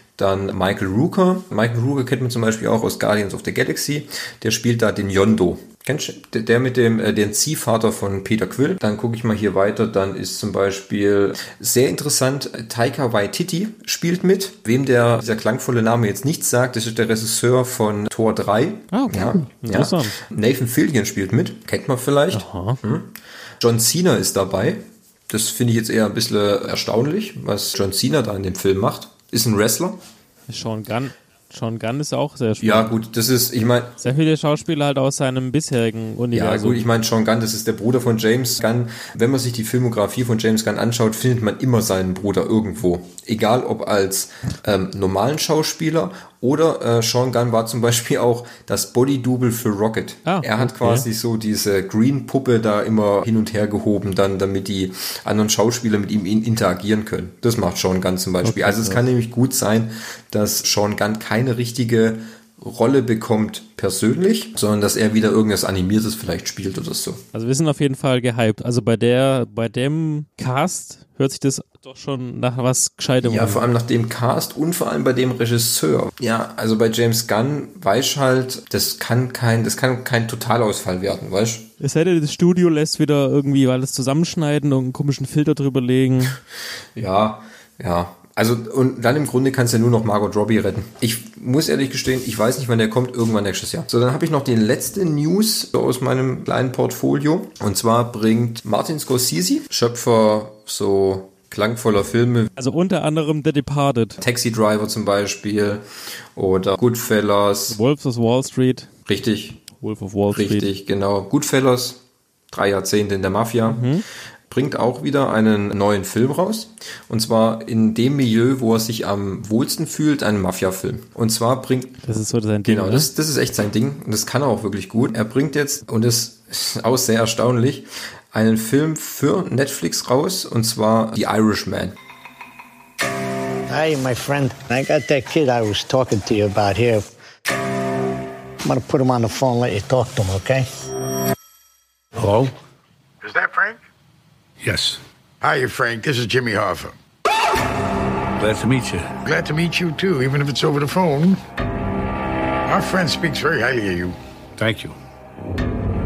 Dann Michael Rooker. Michael Rooker kennt man zum Beispiel auch aus Guardians of the Galaxy. Der spielt da den Yondo. Kennst du? Der, mit dem, äh, den Ziehvater von Peter Quill. Dann gucke ich mal hier weiter. Dann ist zum Beispiel sehr interessant, Taika Waititi spielt mit. Wem der, dieser klangvolle Name jetzt nichts sagt, das ist der Regisseur von Tor 3. Ah, okay. Ja, Interessant. ja. Nathan Fillion spielt mit. Kennt man vielleicht. Hm. John Cena ist dabei. Das finde ich jetzt eher ein bisschen erstaunlich, was John Cena da in dem Film macht. Ist ein Wrestler. Sean Gunn. Sean Gunn ist auch sehr spannend. Ja, gut, das ist, ich meine, Sehr viele Schauspieler halt aus seinem bisherigen Ja, Universum. gut, ich meine, Sean Gunn, das ist der Bruder von James Gunn. Wenn man sich die Filmografie von James Gunn anschaut, findet man immer seinen Bruder irgendwo. Egal ob als ähm, normalen Schauspieler oder äh, Sean Gunn war zum Beispiel auch das Body-Double für Rocket. Ah, er hat okay. quasi so diese Green-Puppe da immer hin und her gehoben, dann, damit die anderen Schauspieler mit ihm in- interagieren können. Das macht Sean Gunn zum Beispiel. Okay, also es ja. kann nämlich gut sein, dass Sean Gunn keine richtige Rolle bekommt persönlich, sondern dass er wieder irgendwas Animiertes vielleicht spielt oder so. Also wir sind auf jeden Fall gehypt. Also bei der, bei dem Cast hört sich das doch schon nach was Gescheitem Ja, vor allem nach dem Cast und vor allem bei dem Regisseur. Ja, also bei James Gunn weiß halt, das kann kein, das kann kein Totalausfall werden, weißt Es sei denn, das Studio lässt wieder irgendwie alles zusammenschneiden und einen komischen Filter drüber legen. Ja, ja. Also, und dann im Grunde kannst du ja nur noch Margot Robbie retten. Ich muss ehrlich gestehen, ich weiß nicht, wann der kommt, irgendwann nächstes Jahr. So, dann habe ich noch die letzte News aus meinem kleinen Portfolio. Und zwar bringt Martin Scorsese, Schöpfer so klangvoller Filme, Also unter anderem The Departed, Taxi Driver zum Beispiel oder Goodfellas, Wolves of Wall Street, richtig, Wolf of Wall Street. Richtig, genau. Goodfellas, drei Jahrzehnte in der Mafia, bringt auch wieder einen neuen Film raus. Und zwar in dem Milieu, wo er sich am wohlsten fühlt, einen Mafia-Film. Und zwar bringt, Das ist so sein Ding. genau, das, das ist echt sein Ding. Und das kann er auch wirklich gut. Er bringt jetzt, und das ist auch sehr erstaunlich, einen Film für Netflix raus, und zwar The Irishman. Hey, my friend. I got that kid I was talking to you about here. I'm gonna put him on the phone and let you talk to him, okay? Hello? Is that Frank? Yes. Hi, Frank. This is Jimmy Hoffa. Glad to meet you. Glad to meet you, too, even if it's over the phone. Our friend speaks very highly of you. Thank you.